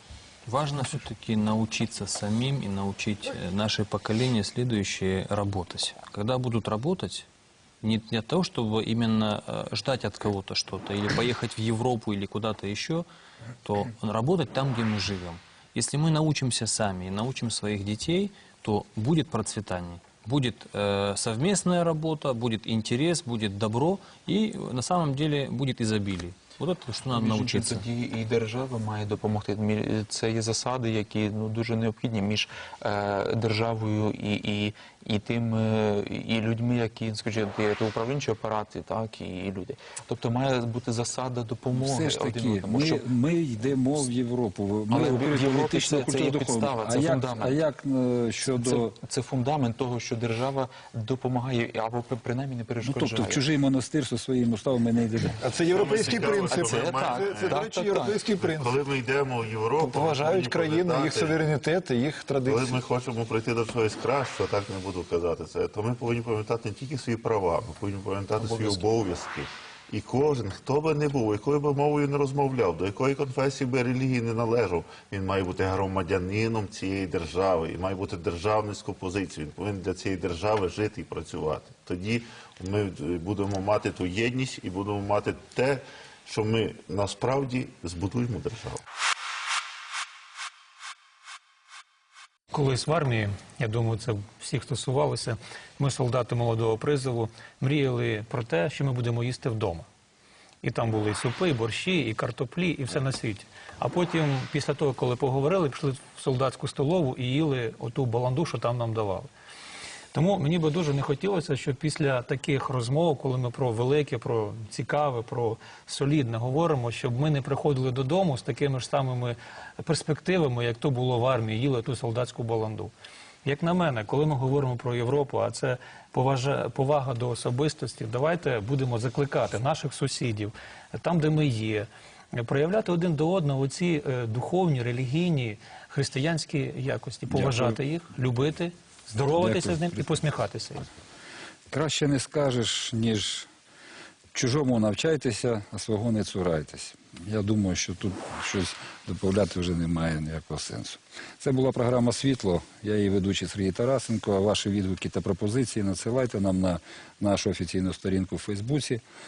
Важно, все-таки научиться самим и научить э, наше поколение следующее работать. Когда будут работать, не для того, чтобы именно э, ждать от кого-то что-то, или поехать в Европу, или куда-то еще – то работать там, где мы живем. Если мы научимся сами и научим своих детей, то будет процветание. Будет э, совместная работа, будет интерес, будет добро и на самом деле будет изобилие. От що нам навчитися. тоді і держава має допомогти. Це є засади, які ну дуже необхідні між е, державою і і і тим е, і людьми, які скажімо, є то управлінчі апарати, так і люди. Тобто має бути засада допомоги Все ж один таки, одному. ми, щоб- ми йдемо в Європу. Ми Але в Європі це- це є підстава, це як, фундамент. а як е, щодо... це, це фундамент того, що держава допомагає або принаймні не Ну, перешкоджає. тобто в чужий монастир зі своїм уставом ми не йдемо. А це європейський принцип. Це так. До речі, так, європейський принцип. Коли ми йдемо в Європу, Поважають країни, їх пам'ятати, суверенітет, і їх Коли ми хочемо прийти до чогось кращого, так не буду казати це, то ми повинні пам'ятати не тільки свої права, ми повинні пам'ятати свої обов'язки. І кожен, хто би не був, якою би мовою не розмовляв, до якої конфесії би релігії не належав, він має бути громадянином цієї держави і має бути державницьку позицію. Він повинен для цієї держави жити і працювати. Тоді ми е, будемо мати ту єдність і будемо мати те, що ми насправді збудуємо державу. Колись в армії, я думаю, це всіх стосувалося. Ми, солдати молодого призову, мріяли про те, що ми будемо їсти вдома. І там були і супи, і борщі, і картоплі, і все на світі. А потім, після того, коли поговорили, пішли в солдатську столову і їли оту баланду, що там нам давали. Тому мені би дуже не хотілося, щоб після таких розмов, коли ми про велике, про цікаве, про солідне говоримо, щоб ми не приходили додому з такими ж самими перспективами, як то було в армії, їли ту солдатську баланду. Як на мене, коли ми говоримо про Європу, а це поважа, повага до особистості, давайте будемо закликати наших сусідів, там, де ми є, проявляти один до одного ці е, духовні, релігійні, християнські якості, поважати їх, любити, здороватися Дякую. з ним і посміхатися. Краще не скажеш, ніж чужому навчайтеся, а свого не цурайтесь. Я думаю, що тут щось додати вже немає ніякого сенсу. Це була програма Світло. Я її ведучий Сергій Тарасенко. А ваші відгуки та пропозиції надсилайте нам на нашу офіційну сторінку в Фейсбуці.